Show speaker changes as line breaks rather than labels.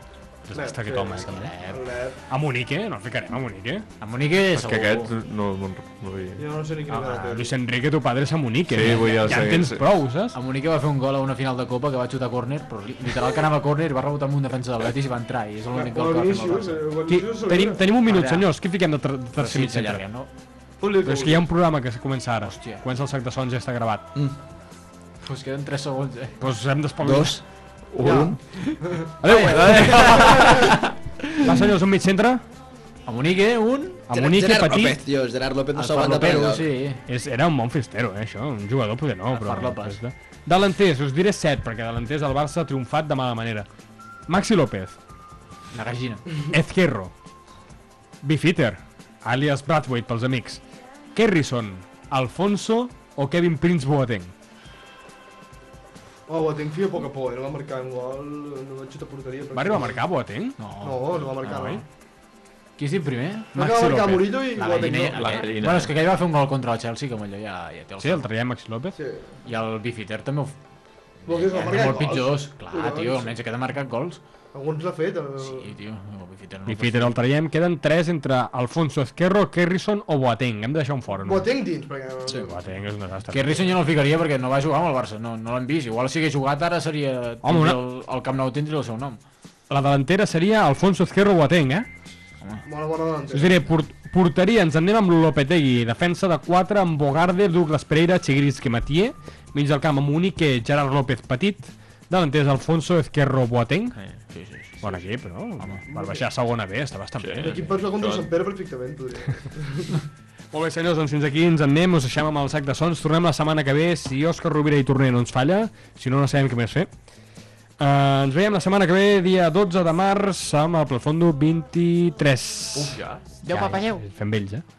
Desastre
sí,
que toma,
sí,
eh,
Lep.
també.
Lep.
Amunique, no el ficarem, Amunique.
Amunique
És que aquest no... no, no hi...
Jo no sé ni quin
Ah,
ah,
Luis Enrique, tu padre és Amunique.
Sí, vull dir,
ja,
o
ja en
sigui,
tens
sí.
prou, saps?
Amunique va fer un gol a una final de Copa que va xutar córner, però li- literal que anava a córner i va rebotar amb un defensa del Betis i va entrar, i és l'únic gol que va fer amb el
Vinicius,
Barça.
eh,
Qui,
Vinicius,
tenim, tenim un minut,
Allà.
senyors. Què fiquem de, ter de
Però
tercer
sí,
mig centre?
s'allarguem, no?
Públic,
Però és que hi ha un programa que comença ara. Hòstia. Comença el sac de sons, ja està gravat. Doncs mm.
Pues queden 3 segons, eh?
pues hem d'espavilar.
Dos.
Un.
Adéu,
Va, senyors, un mig centre.
Amunique, un...
Amunique,
Gerard
petit.
López, tio, Gerard López no
El
s'aguanta per
Pablo
lloc.
sí.
És, era un bon festero, eh, això. Un jugador, poder no, però...
Far López.
Delanters, us diré 7, perquè delanters el Barça ha triomfat de mala manera. Maxi López,
La gallina.
Ezquerro, Bifitter, alias Bradwaite pels amics, Kerrison, Alfonso o Kevin Prince Boateng.
Oh, Boateng fia poca por, eh? no va marcar un gol, no va xutar porteria. però-
Va arribar a marcar Boateng?
No,
no va marcar, no.
oi?
Qui has dit primer?
No acaba de marcar Murillo i
la
Guatemala.
gallina, la
La
gallina.
gallina.
Bueno, és que aquell va fer un gol contra el Chelsea, com allò ja, ja té el
Sí, el traia Maxi López.
Sí.
I el Bifiter també ho... f-
Vol dir que va
Ja,
marcar
molt
gols.
pitjors. Clar,
Collons.
tio, almenys aquest ha marcat gols.
Alguns l'ha fet. eh, El...
Sí, tio, el Bifiter no
I Peter el traiem, queden 3 entre Alfonso Esquerro, Kerrison o Boateng. Hem de deixar un fora, no?
Boateng dins, perquè... Sí,
Boateng és un desastre.
Que Risson ja no el ficaria perquè no va jugar amb el Barça, no, no l'hem vist. Igual si hagués jugat ara seria...
Home, una-
tindria el, el Camp Nou tindria el seu nom.
La delantera seria Alfonso Esquerro Boateng, eh?
Bona, bona
Sí. Us
delantera.
diré, port porteria, ens en anem amb Lopetegui, defensa de 4 amb Bogarde, Douglas Pereira, Chigriski Matier, mig del camp amb Unique, Gerard López Petit, davanters Alfonso Esquerro Boateng.
Sí, sí, sí.
Bon equip, no? Home, per baixar a segona B està bastant sí, bé. eh?
L'equip pot jugar contra el Sant Pere perfectament, podria.
Molt bé, senyors, doncs fins aquí ens en anem, us deixem amb el sac de sons, tornem la setmana que ve, si Òscar Rovira i Torner no ens falla, si no, no sabem què més fer. Uh, ens veiem la setmana que ve, dia 12 de març, amb el Plafondo 23.
Uf, ja.
Fem vells, eh?